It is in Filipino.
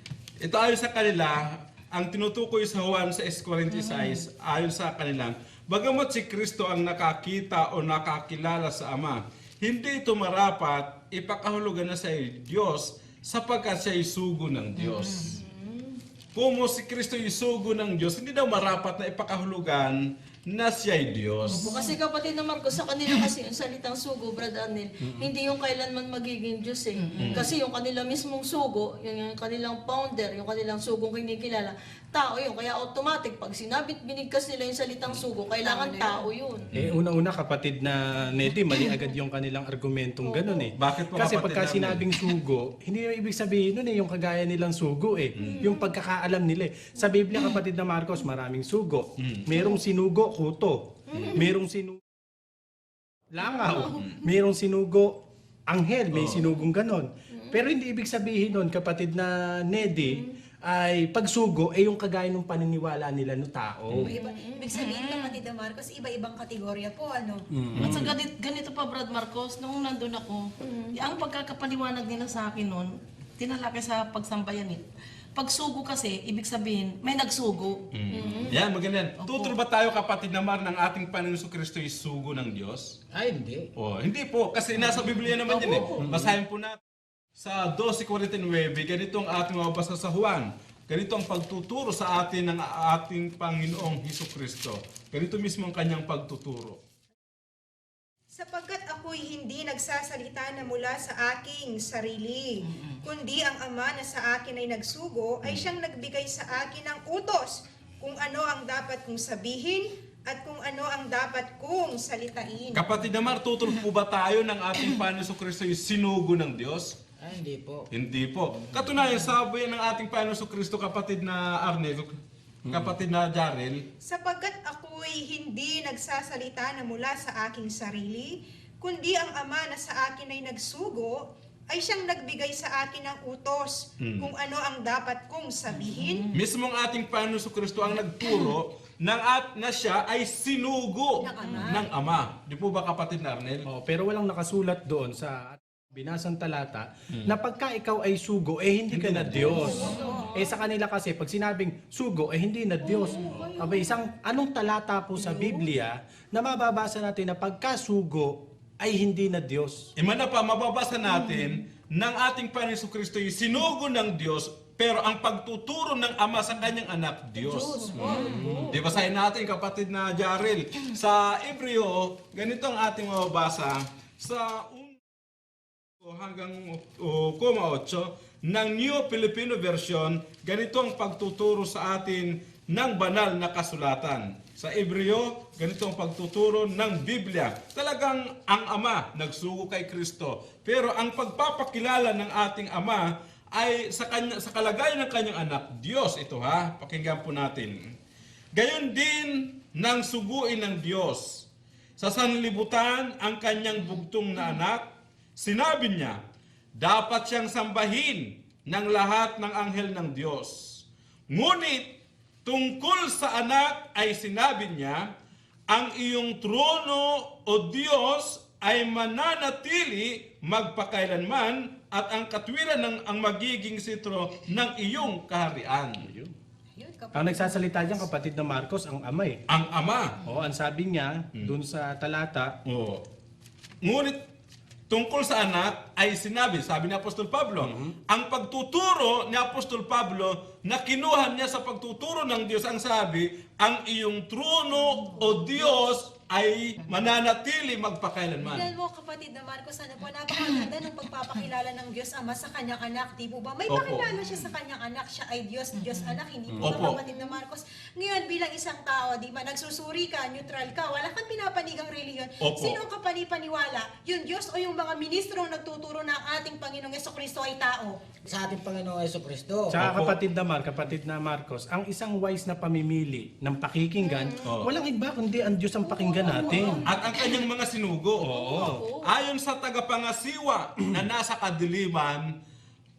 Ito ayon sa kanila, ang tinutukoy sa Juan sa 6.46, ayon sa kanilang, bagamat si Kristo ang nakakita o nakakilala sa Ama, hindi ito marapat ipakahulugan na sa Diyos sapagkat siya ay sugo ng Diyos. Kung mo si Kristo ay sugo ng Diyos, hindi daw marapat na ipakahulugan na siya'y Diyos. Opo, kasi kapatid na Marcos, sa kanila kasi yung salitang sugo, Brad Anil, hindi yung kailanman magiging Diyos eh. Kasi yung kanila mismong sugo, yung, yung kanilang founder, yung kanilang sugong kinikilala, tao yun. Kaya automatic, pag sinabit binigkas nila yung salitang sugo, kailangan tao yun. Eh, una-una kapatid na Nedi, mali agad yung kanilang argumentong ganun eh. Bakit po, Kasi kapatid pagka namin? sinabing sugo, hindi na ibig sabihin nun eh, yung kagaya nilang sugo eh. Yung pagkakaalam nila eh. Sa Biblia kapatid na Marcos, maraming sugo. Merong sinugo, kuto. Merong sinugo, langaw. Merong sinugo, anghel. May sinugong ganon. Pero hindi ibig sabihin nun, kapatid na Nedi, ay pagsugo ay yung kagaya ng paniniwala nila no tao. Iba, ibig sabihin, kapatid na Marcos, iba-ibang kategorya po, ano? At sa ganito, ganito pa, Brad Marcos, nung nandun ako, ang pagkakapaliwanag nila sa akin noon, tinalaki sa pagsambayan nila. Pagsugo kasi, ibig sabihin, may nagsugo. Yan, maganda. Tuturo ba tayo kapatid na Mar ng ating Panginoon Kristo ay sugo ng Diyos? Ay, hindi. Oh, hindi po, kasi nasa Biblia naman yan eh. Basahin po natin. Sa 12.49, ganito ang ating mabasa sa Juan. Ganito ang pagtuturo sa atin ng ating Panginoong Heso Kristo. Ganito mismo ang kanyang pagtuturo. Sapagkat ako'y hindi nagsasalita na mula sa aking sarili, kundi ang Ama na sa akin ay nagsugo, ay siyang nagbigay sa akin ng utos kung ano ang dapat kong sabihin at kung ano ang dapat kong salitain. Kapatid na Mar, tuturo po ba tayo ng ating Panginoon Kristo ay sinugo ng Diyos? Ay, hindi po. Hindi po. Katunayan, sabi ng ating Panginoon Kristo, kapatid na Arnel, kapatid na Jarel, Sapagkat ako'y hindi nagsasalita na mula sa aking sarili, kundi ang Ama na sa akin ay nagsugo, ay siyang nagbigay sa akin ng utos kung ano ang dapat kong sabihin Mismong ating Panginoon Hesus Kristo ang nagturo ng at na siya ay sinugo Ng Ama. ng Ama. Di po ba kapatid na Arnel? Oh, pero walang nakasulat doon sa binasang talata na pagka ikaw ay sugo, eh hindi, ka na Diyos. Eh sa kanila kasi, pag sinabing sugo, eh hindi na Diyos. Aba, isang, anong talata po sa Biblia na mababasa natin na pagka sugo, ay hindi na Diyos? Imana pa, mababasa natin ng ating Panginoon Kristo ay sinugo ng Diyos pero ang pagtuturo ng Ama sa kanyang anak, Diyos. Mm. Di basahin natin kapatid na Jarel. Sa Ebreo, ganito ang ating mababasa sa hanggang koma 8 ng New Filipino Version, ganito ang pagtuturo sa atin ng banal na kasulatan. Sa Ebreo, ganito ang pagtuturo ng Biblia. Talagang ang Ama nagsugo kay Kristo. Pero ang pagpapakilala ng ating Ama ay sa, kanya, sa kalagayan ng kanyang anak, Diyos ito ha, pakinggan po natin. Gayon din nang suguin ng Diyos. Sa sanlibutan ang kanyang bugtong na anak, sinabi niya, dapat siyang sambahin ng lahat ng anghel ng Diyos. Ngunit, tungkol sa anak ay sinabi niya, ang iyong trono o Diyos ay mananatili magpakailanman at ang katwiran ng ang magiging sitro ng iyong kaharian. Ang nagsasalita diyan kapatid na Marcos, ang ama eh. Ang ama O, ang sabi niya, doon sa talata, Oo. Ngunit tungkol sa anak ay sinabi, sabi ni Apostol Pablo, ang pagtuturo ni Apostol Pablo na kinuha niya sa pagtuturo ng Diyos ang sabi, ang iyong trono o Diyos ay mananatili magpakailanman. Tingnan mo kapatid na Marcos, ano po, napakaganda ng pagpapakilala ng Diyos Ama sa kanyang anak, di po ba? May Opo. pakilala siya sa kanyang anak, siya ay Diyos, Diyos anak, hindi po Opo. ba kapatid na Marcos? Ngayon bilang isang tao, di ba, nagsusuri ka, neutral ka, wala kang pinapanigang reliyon. Opo. Sino ang kapanipaniwala? Yung Diyos o yung mga ministro ang nagtuturo na ang ating Panginoong Yeso Kristo ay tao? Sa ating Panginoong Yeso Kristo. Opo. kapatid na Mar, kapatid na Marcos, ang isang wise na pamimili ng pakikinggan, Oo. walang iba kundi ang Diyos ang pakinggan natin. At ang kanyang mga sinugo. Oo. Ayon sa tagapangasiwa na nasa kadiliman,